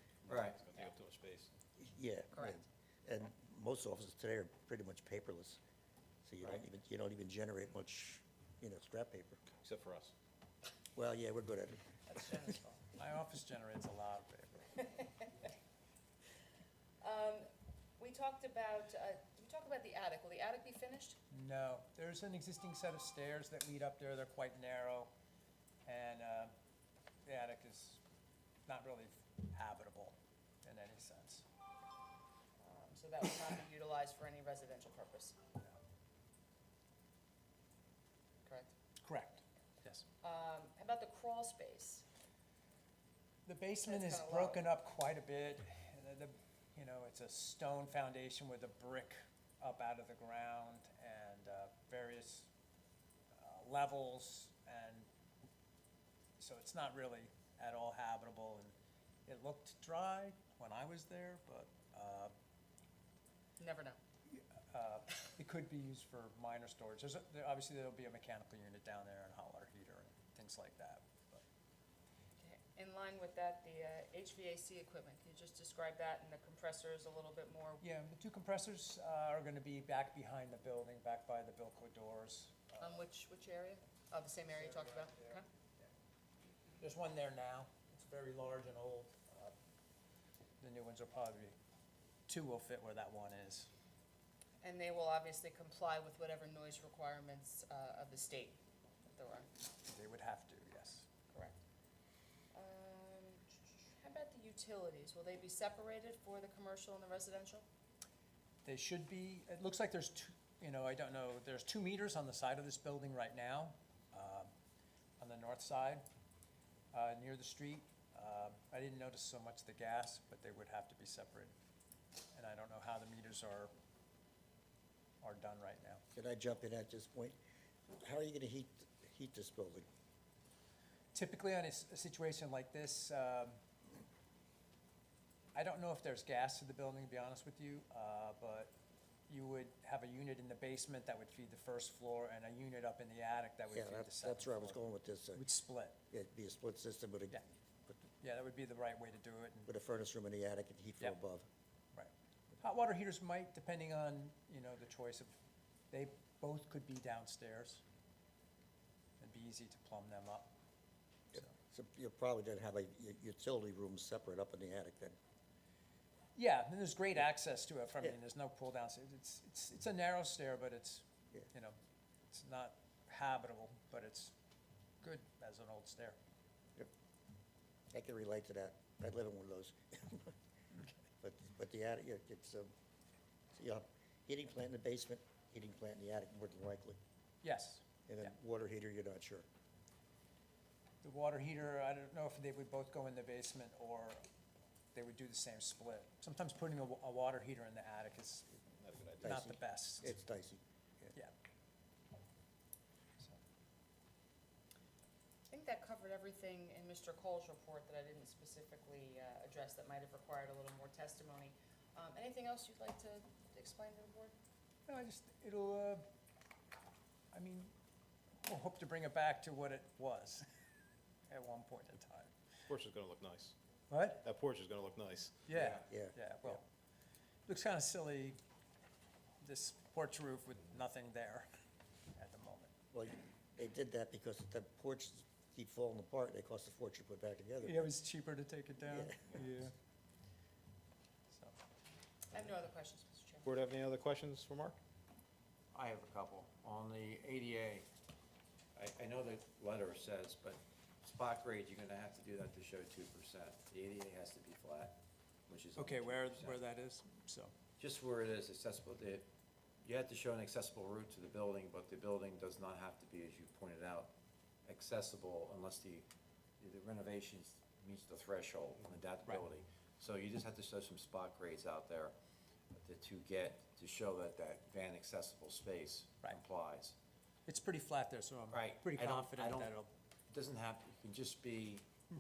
Right. It's gonna take up too much space. Yeah. Correct. And and most offices today are pretty much paperless, so you don't Right. even, you don't even generate much, you know, scrap paper. Except for us. Well, yeah, we're good at it. That's Jenna's fault. My office generates a lot of paper. Um, we talked about, uh, did we talk about the attic? Will the attic be finished? No, there's an existing set of stairs that lead up there, they're quite narrow, and uh, the attic is not really habitable in any sense. Um, so that will not be utilized for any residential purpose, correct? Correct. Yes. Um, how about the crawl space? The basement That's is kinda low. broken up quite a bit. and the- the- You know, it's a stone foundation with a brick up out of the ground and uh, various uh, levels. And so it's not really at all habitable. And it looked dry when I was there, but uh, Never know. it could be used for minor storage. There's, a- there- obviously, there'll be a mechanical unit down there and a hot water heater and things like that. but- In line with that, the uh, HVAC equipment, can you just describe that and the compressors a little bit more? Yeah, the two compressors uh, are going to be back behind the building, back by the Bilco doors. On Uh, um, which, which area? Oh, the same area you talked about? Yeah. Okay. There's one there now. It's very large and old. Uh, The new ones are probably, two will fit where that one is. And they will obviously comply with whatever noise requirements, uh, of the state that there are. They would have to, yes. Correct. Um, How about the utilities? Will they be separated for the commercial and the residential? They should be, it looks like there's two, you know, I don't know, there's two meters on the side of this building right now, um, on the north side, uh, near the street. Um, I didn't notice so much the gas, but they would have to be separated. And I don't know how the meters are, are done right now. Can I jump in at this point? How are you gonna heat, heat this building? Typically, on a s- a situation like this, um, I don't know if there's gas to the building, to be honest with you, uh, but you would have a unit in the basement that would feed the first floor and a unit up in the attic that would Yeah, feed the that's, second that's where I was floor. going with this. uh, Would split. It'd be a split system with a, Yeah. Yeah, that would be the right way to do it. and- with a furnace room in the attic and heat from Yep. above. Right. Hot water heaters might, depending on, you know, the choice of, they both could be downstairs. It'd be easy to plumb them up. Yep. so. So you probably didn't have a u- utility room separate up in the attic then. Yeah, and there's great access to it from, I Yeah. mean, there's no pull down, stairs. it's, it's, it's a narrow stair, but it's, Yeah. you know, it's not habitable, but it's good as an old stair. Yep. I can relate to that. I live in one of those. But, but the attic, yeah, it's, um, so you have heating plant in the basement, heating plant in the attic more than likely. Yes. And then Yeah. water heater, you're not sure. The water heater, I don't know if they would both go in the basement or they would do the same split. Sometimes putting a, wa- a water heater in the attic is Not a good idea. not the Dicey. best. It's dicey. Yeah. So, I think that covered everything in Mr. Cole's report that I didn't specifically uh, address that might have required a little more testimony. Um, Anything else you'd like to explain to the board? No, I just, it'll, uh, I mean, we'll hope to bring it back to what it was at one point in time. Porch is gonna look nice. What? That porch is gonna look nice. Yeah. Yeah. Yeah, well, looks kind of silly, this porch roof with nothing there at the moment. Well, they did that because the porches keep falling apart. They cost a fortune to put back together. Yeah, it was cheaper to take it down. Yeah. So, I have no other questions, Mr. Chairman. Board have any other questions for Mark? I have a couple. On the ADA, I, I know the letter says, but spot grade, you're gonna have to do that to show two percent. The ADA has to be flat, which is. Okay, only where, 2%. where that is, so, Just where it is accessible, the, you have to show an accessible route to the building, but the building does not have to be, as you pointed out, accessible unless the, the renovations meets the threshold on the Right. adaptability. So you just have to show some spot grades out there to, to get, to show that that van accessible space Right. applies. it's pretty flat there, so I'm Right. pretty I don't- I confident don't- that it'll, It Doesn't Mm-hmm. have, it can just be